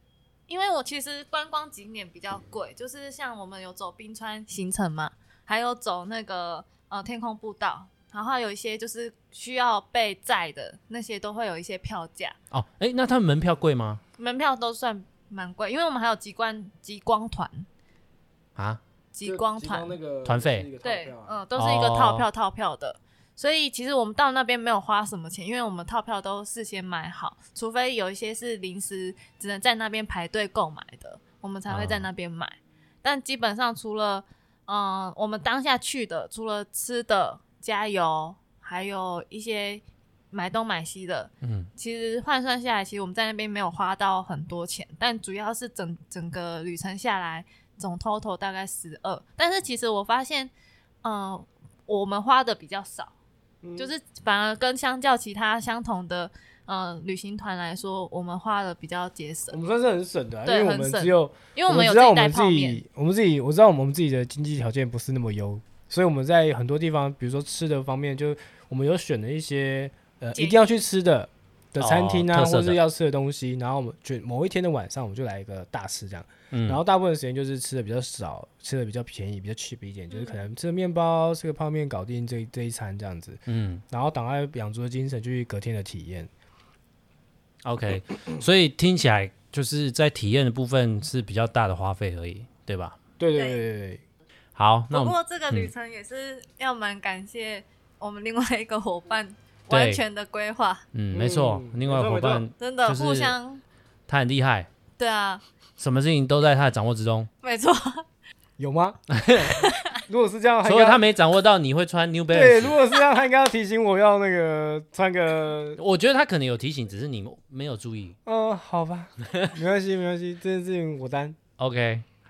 因为我其实观光景点比较贵，就是像我们有走冰川行程嘛，还有走那个呃天空步道，然后还有一些就是需要被载的那些都会有一些票价，哦，哎、那他们门票贵吗？门票都算蛮贵，因为我们还有极光极光团，啊，极光团个啊团费就是对，嗯，都是一个套票套票的。所以其实我们到那边没有花什么钱，因为我们套票都事先买好，除非有一些是临时只能在那边排队购买的，我们才会在那边买。但基本上除了嗯、呃我们当下去的，除了吃的、加油，还有一些买东买西的，嗯，其实换算下来，其实我们在那边没有花到很多钱，但主要是整整个旅程下来，总 total 大概十二。但是其实我发现，嗯、我们花的比较少，就是反而跟相较其他相同的呃旅行团来说，我们花的比较节我省，们算是很省的啊、因嗯对为我很们省只有因为我们有知自道我己带们泡自面。己，我们自己我知道我们自己的经济条件不是那么优，所以我们在很多地方，比如说吃的方面，就我们有选了一些呃建议一定要去吃的，的餐厅哦啊，特色或的是要吃的东西，然后我们就某一天的晚上，我们就来一个大吃这样。嗯然后大部分时间就是吃的比较少，吃的比较便宜，比较 cheap 一点，就是可嗯能吃个面包、吃个泡面搞定这一这一餐这样子。嗯然后档案养足了精神，就是隔天的体验。 ，OK，所以听起来就是在体验的部分是比较大的花费而已，对吧？对对对对对对，好，那我不们过这个旅程也是要蛮感谢我们另外一个伙伴对完全的规划，嗯，没错，嗯另外伙没伴真的就是互相他很厉害，对啊，什么事情都在他的掌握之中，没错，有吗？ 如果是这样，所以应该他没掌握到你会穿 New 对，如 Balance。果是这样，他应该要提醒我要那个穿 个，我觉得他可能有提醒，只是你没有注意。嗯、好吧，没关系，没关系，这件事情我担。 OK，